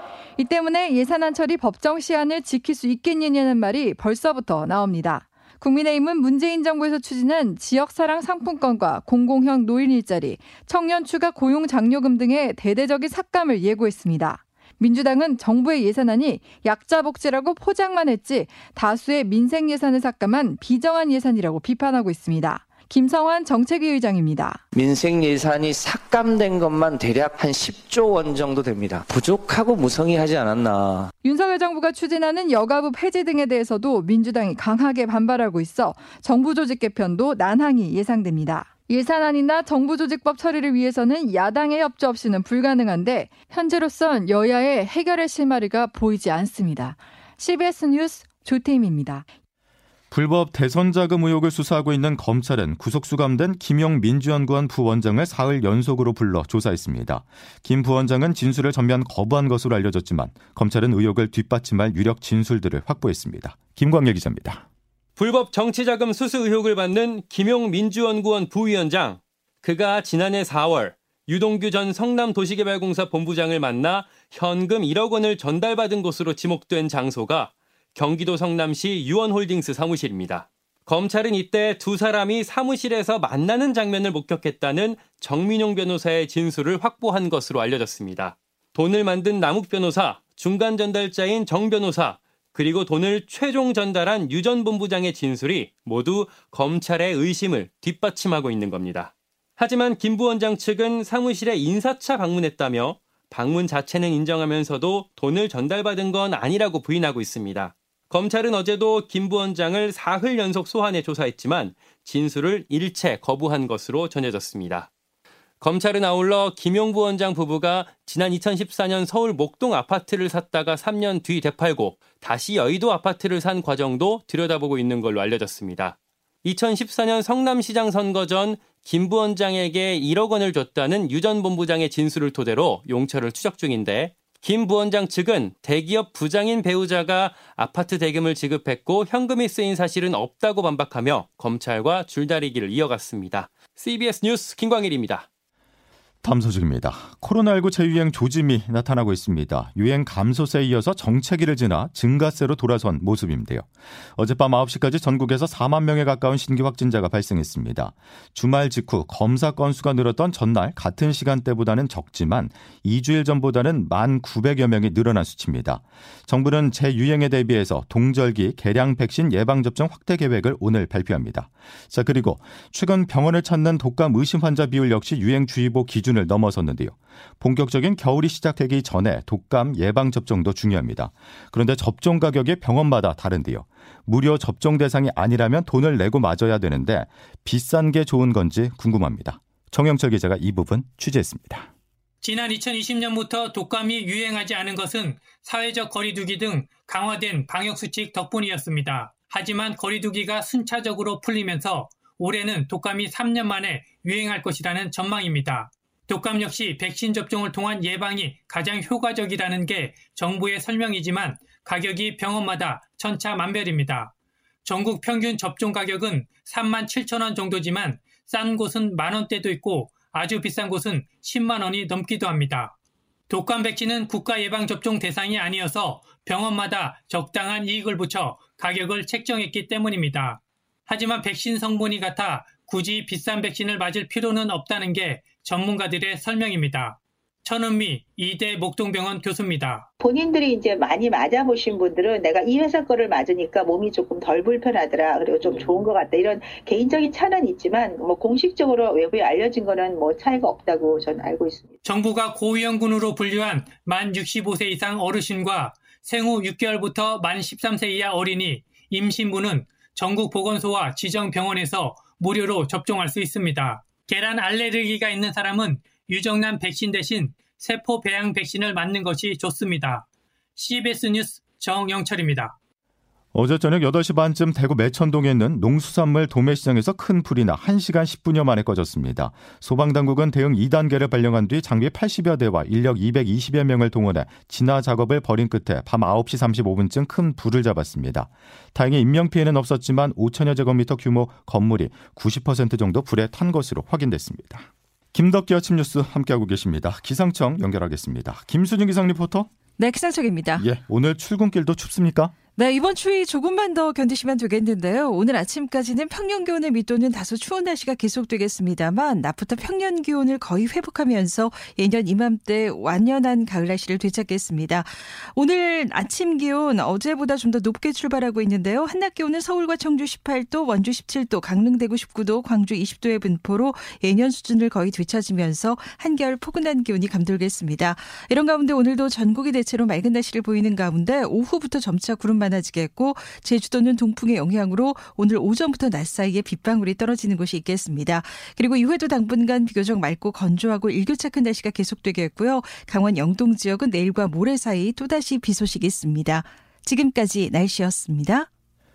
이 때문에 예산안 처리 법정 시한을 지킬 수 있겠느냐는 말이 벌써부터 나옵니다. 국민의힘은 문재인 정부에서 추진한 지역사랑 상품권과 공공형 노인 일자리, 청년 추가 고용 장려금 등의 대대적인 삭감을 예고했습니다. 민주당은 정부의 예산안이 약자 복지라고 포장만 했지 다수의 민생 예산을 삭감한 비정한 예산이라고 비판하고 있습니다. 김성환 정책위 의장입니다. 민생 예산이 삭감된 것만 대략 한 10조 원 정도 됩니다. 부족하고 무성의하지 않았나. 윤석열 정부가 추진하는 여가부 폐지 등에 대해서도 민주당이 강하게 반발하고 있어 정부 조직 개편도 난항이 예상됩니다. 예산안이나 정부 조직법 처리를 위해서는 야당의 협조 없이는 불가능한데 현재로선 여야의 해결의 실마리가 보이지 않습니다. CBS 뉴스 조태임입니다. 불법 대선 자금 의혹을 수사하고 있는 검찰은 구속 수감된 김용 민주연구원 부원장을 사흘 연속으로 불러 조사했습니다. 김 부원장은 진술을 전면 거부한 것으로 알려졌지만 검찰은 의혹을 뒷받침할 유력 진술들을 확보했습니다. 김광일 기자입니다. 불법 정치자금 수수 의혹을 받는 김용 민주연구원 부위원장. 그가 지난해 4월 유동규 전 성남도시개발공사 본부장을 만나 현금 1억 원을 전달받은 것으로 지목된 장소가 경기도 성남시 유원홀딩스 사무실입니다. 검찰은 이때 두 사람이 사무실에서 만나는 장면을 목격했다는 정민용 변호사의 진술을 확보한 것으로 알려졌습니다. 돈을 만든 남욱 변호사, 중간 전달자인 정 변호사, 그리고 돈을 최종 전달한 유 전 본부장의 진술이 모두 검찰의 의심을 뒷받침하고 있는 겁니다. 하지만 김 부원장 측은 사무실에 인사차 방문했다며 방문 자체는 인정하면서도 돈을 전달받은 건 아니라고 부인하고 있습니다. 검찰은 어제도 김 부원장을 사흘 연속 소환해 조사했지만 진술을 일체 거부한 것으로 전해졌습니다. 검찰은 아울러 김용 부원장 부부가 지난 2014년 서울 목동 아파트를 샀다가 3년 뒤 되팔고 다시 여의도 아파트를 산 과정도 들여다보고 있는 걸로 알려졌습니다. 2014년 성남시장 선거 전 김 부원장에게 1억 원을 줬다는 유 전 본부장의 진술을 토대로 용처를 추적 중인데 김 부원장 측은 대기업 부장인 배우자가 아파트 대금을 지급했고 현금이 쓰인 사실은 없다고 반박하며 검찰과 줄다리기를 이어갔습니다. CBS 뉴스 김광일입니다. 다음 소식입니다. 코로나19 재유행 조짐이 나타나고 있습니다. 유행 감소세에 이어서 정체기를 지나 증가세로 돌아선 모습인데요. 어젯밤 9시까지 전국에서 4만 명에 가까운 신규 확진자가 발생했습니다. 주말 직후 검사 건수가 늘었던 전날 같은 시간대보다는 적지만 2주일 전보다는 1만 900여 명이 늘어난 수치입니다. 정부는 재유행에 대비해서 동절기 개량 백신 예방접종 확대 계획을 오늘 발표합니다. 자, 그리고 최근 병원을 찾는 독감 의심 환자 비율 역시 유행주의보 기준 기준을 넘어섰는데요. 본격적인 겨울이 시작되기 전에 독감 예방 접종도 중요합니다. 그런데 접종 가격이 병원마다 다른데요. 무료 접종 대상이 아니라면 돈을 내고 맞아야 되는데 비싼 게 좋은 건지 궁금합니다. 정영철 기자가 이 부분 취재했습니다. 지난 2020년부터 독감이 유행하지 않은 것은 사회적 거리두기 등 강화된 방역수칙 덕분이었습니다. 하지만 거리두기가 순차적으로 풀리면서 올해는 독감이 3년 만에 유행할 것이라는 전망입니다. 독감 역시 백신 접종을 통한 예방이 가장 효과적이라는 게 정부의 설명이지만 가격이 병원마다 천차만별입니다. 전국 평균 접종 가격은 3만 7천 원 정도지만 싼 곳은 만 원대도 있고 아주 비싼 곳은 10만 원이 넘기도 합니다. 독감 백신은 국가 예방 접종 대상이 아니어서 병원마다 적당한 이익을 붙여 가격을 책정했기 때문입니다. 하지만 백신 성분이 같아 굳이 비싼 백신을 맞을 필요는 없다는 게 전문가들의 설명입니다. 천은미 이대 목동병원 교수입니다. 본인들이 이제 많이 맞아보신 분들은 내가 이 회사 거를 맞으니까 몸이 조금 덜 불편하더라. 그리고 좀 좋은 것 같다. 이런 개인적인 차는 있지만 뭐 공식적으로 외부에 알려진 거는 뭐 차이가 없다고 저는 알고 있습니다. 정부가 고위험군으로 분류한 만 65세 이상 어르신과 생후 6개월부터 만 13세 이하 어린이, 임신부는 전국 보건소와 지정 병원에서 무료로 접종할 수 있습니다. 계란 알레르기가 있는 사람은 유정란 백신 대신 세포 배양 백신을 맞는 것이 좋습니다. CBS 뉴스 정영철입니다. 어제 저녁 8시 반쯤 대구 매천동에 있는 농수산물 도매시장에서 큰 불이 나 1시간 10분여 만에 꺼졌습니다. 소방당국은 대응 2단계를 발령한 뒤 장비 80여 대와 인력 220여 명을 동원해 진화 작업을 벌인 끝에 밤 9시 35분쯤 큰 불을 잡았습니다. 다행히 인명피해는 없었지만 5천여 제곱미터 규모 건물이 90% 정도 불에 탄 것으로 확인됐습니다. 김덕기 아침 뉴스 함께하고 계십니다. 기상청 연결하겠습니다. 김수진 기상 리포터. 네, 기상청입니다. 예, 오늘 출근길도 춥습니까? 네, 이번 추위 조금만 더 견디시면 되겠는데요. 오늘 아침까지는 평년 기온을 밑도는 다소 추운 날씨가 계속되겠습니다만 낮부터 평년 기온을 거의 회복하면서 예년 이맘때 완연한 가을 날씨를 되찾겠습니다. 오늘 아침 기온 어제보다 좀 더 높게 출발하고 있는데요. 한낮 기온은 서울과 청주 18도, 원주 17도, 강릉 대구 19도, 광주 20도의 분포로 예년 수준을 거의 되찾으면서 한겨울 포근한 기온이 감돌겠습니다. 이런 가운데 오늘도 전국이 대체로 맑은 날씨를 보이는 가운데 오후부터 점차 구름 많아지겠고 제주도는 동풍의 영향으로 오늘 오전부터 낮 사이에 빗방울이 떨어지는 곳이 있겠습니다. 그리고 이후에도 당분간 비교적 맑고 건조하고 일교차 큰 날씨가 계속되겠고요. 강원 영동 지역은 내일과 모레 사이 또다시 비 소식이 있습니다. 지금까지 날씨였습니다.